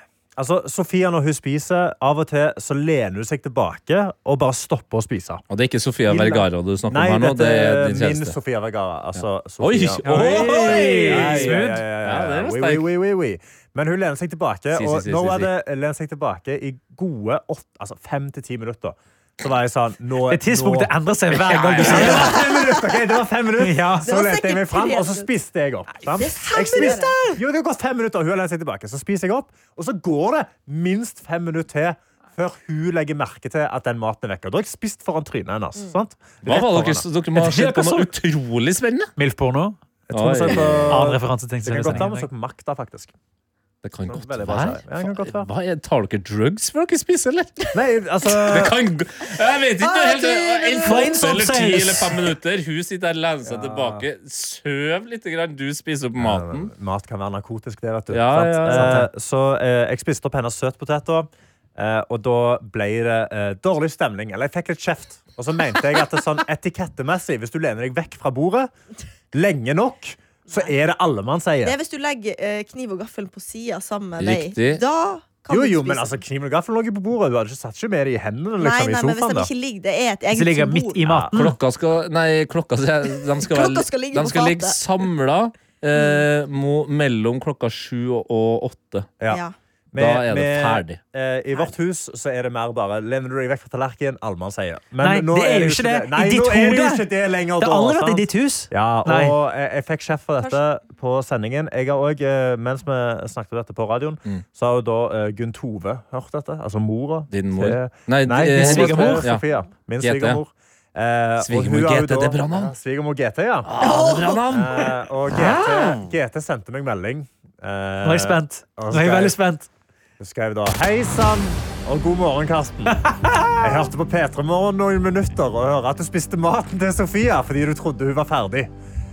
Altså, Sofia, når hun spiser, av og til så lener hun seg tilbake og bare stopper å spise. Og det er ikke Sofia Illa. Vergara du snakker Nei, om her nå, dette det er er din min kjæreste. Sofia Vergara. Altså Oi! Sofia. Oi! Ja, ja, Smooth. ja, ja, ja. Ja, det var Oui, sterk. oui, oui, oui, oui. Men hun lener seg Si, tilbake, si, og si, nå si, er det lener seg tilbake i gode åtte, altså fem til ti minutter. Så var jeg sånn nå, Det tidspunktet nå- endrer seg hver gang du Ja, sier det det. var fem minutter, ok, det var fem minutter. Ja. Så var lette jeg meg sikkert fram, tre og så minutter. spiste jeg opp. sant? det er fem Jeg spiste- minutter! Jo, det har gått fem minutter, og hun har lent seg tilbake. Så spiser jeg opp, og så går det minst fem minutter til før hun legger merke til at den maten er vekk. Og da har jeg spist foran trynet hennes. Mm. sant? Hva Rett var foran dere, henne. dere må ha Jeg sett tror på jeg noe utrolig spennende? Milf-porno. Jeg tror vi så Oi. på- Annen referanse til Det kan godt være vi så sendingen. på makta, faktisk. Det kan Sånn, godt veldig bra være. serie. Ja, det kan godt være. Hva er, tar dere drugs før dere spiser, eller? Nei, altså Det kan gå Jeg vet ikke noe helt En Plain kvart eller ti sausage. eller fem minutter Hun sitter der og lener seg tilbake Søv litt grann Du spiser opp maten Mat kan være narkotisk, det, vet du. Ja, Sant? ja, sant Eh, så eh, jeg spiste opp hennes søtpoteter, eh, og da ble det eh, dårlig stemning. Eller jeg fikk litt kjeft. Og så mente jeg at det er sånn etikettemessig, hvis du lener deg vekk fra bordet lenge nok, så er det alle man Det er sier. hvis du legger eh, kniv og gaffel på sida sammen med Riktig. deg. Da kan Jo, du ikke jo, spise. men altså, kniven og gaffelen lå jo på bordet. Du hadde ikke satt ikke med det i hendene liksom, nei, nei, i men hvis sofaen. de da. ikke ligger, det er et Hvis det eget ligger symbol. midt i maten. Klokka skal Nei, klokka skal, de skal, være- Klokka skal ligge de på skal ligge fatet. Mm. samlet eh, mo, Mellom klokka sju og åtte Ja. Ja. Da er det ferdig eh, I vårt hus så er det mer bare lener du deg vekk fra tallerkenen, allmann sier. Nei, det er jo ikke det. I Nei, ditt nå er det jo hode. ikke det lenger. Det har da, aldri vært i sant? ditt hus. Ja, og Nei. jeg, jeg fikk sjef for dette på sendingen. Jeg har også, eh, mens vi snakket om dette på radioen, Mm. så har jo da eh, Gunn Tove hørt dette. Altså mora. Din mor. til- Nei, Nei, eh, din svigermor. svigermor. Ja. Sofia. Min GT. svigermor. Eh, og Svigermor hun har jo GT, det er bra navn. Ah. Ja, Svigermor GT, ja. Bra navn Eh, og GT, GT sendte meg melding. Eh, Nå er jeg spent. Nå er jeg veldig spent. Hun skrev da Hei sann og god morgen, Karsten. Jeg hørte på P3 Morgen noen minutter og hører at du spiste maten til Sofia fordi du trodde hun var ferdig.